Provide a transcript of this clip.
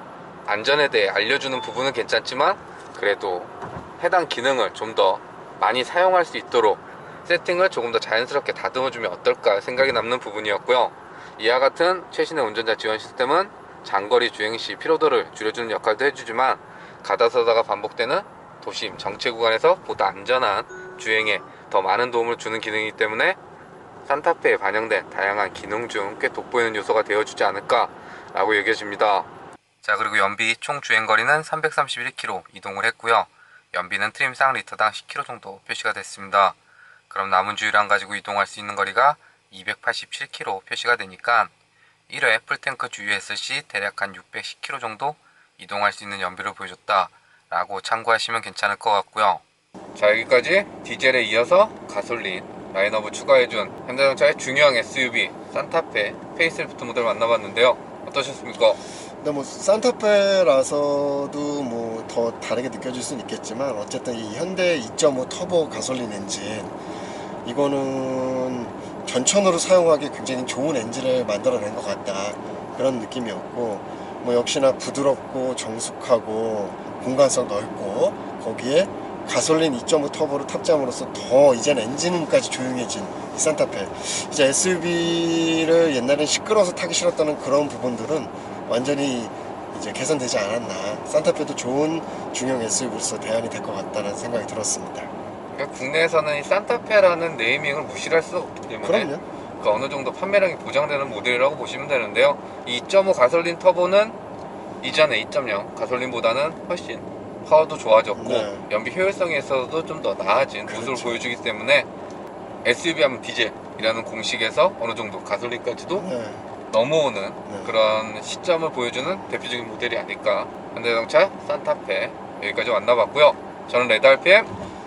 안전에 대해 알려주는 부분은 괜찮지만 그래도 해당 기능을 좀 더 많이 사용할 수 있도록 세팅을 조금 더 자연스럽게 다듬어주면 어떨까 생각이 남는 부분이었고요. 이와 같은 최신의 운전자 지원 시스템은 장거리 주행 시 피로도를 줄여주는 역할도 해주지만 가다서다가 반복되는 도심 정체 구간에서 보다 안전한 주행에 더 많은 도움을 주는 기능이기 때문에 산타페에 반영된 다양한 기능 중 꽤 돋보이는 요소가 되어주지 않을까 라고 여겨집니다. 자 그리고 연비 총 주행거리는 331km 이동을 했고요. 연비는 트림상 리터당 10km 정도 표시가 됐습니다. 그럼 남은 주유량 가지고 이동할 수 있는 거리가 287km 표시가 되니까 1회 풀탱크 주유했을 시 대략 한 610km 정도 이동할 수 있는 연비를 보여줬다 라고 참고하시면 괜찮을 것 같고요 자 여기까지 디젤에 이어서 가솔린 라인업을 추가해준 현대자동차의 중요한 SUV 산타페 페이스리프트 모델 만나봤는데요 어떠셨습니까? 근데 뭐 산타페라서도 뭐 더 다르게 느껴질 수는 있겠지만 어쨌든 이 현대 2.5 터보 가솔린 엔진 이거는 전천으로 사용하기 굉장히 좋은 엔진을 만들어낸 것 같다. 그런 느낌이었고 뭐 역시나 부드럽고 정숙하고 공간성 넓고 거기에 가솔린 2.5 터보를 탑재함으로써 더 이젠 엔진까지 조용해진 이 산타페. 이제 SUV를 옛날엔 시끄러워서 타기 싫었다는 그런 부분들은 완전히 이제 개선되지 않았나. 산타페도 좋은 중형 SUV로서 대안이 될 것 같다는 생각이 들었습니다 그러니까 국내에서는 이 산타페라는 네이밍을 무시할 수 없기 때문에 그럼요 그 어느 정도 판매량이 보장되는 모델이라고 보시면 되는데요. 이2.5 가솔린 터보는 이전의 2.0 가솔린보다는 훨씬 파워도 좋아졌고 네. 연비 효율성에 있어서도 좀 더 나아진 그렇죠. 모습을 보여주기 때문에 SUV 하면 디젤이라는 공식에서 어느 정도 가솔린까지도 네. 넘어오는 네. 그런 시점을 보여주는 대표적인 모델이 아닐까 현대자동차 산타페 여기까지 만나봤고요. 저는 레드 RPM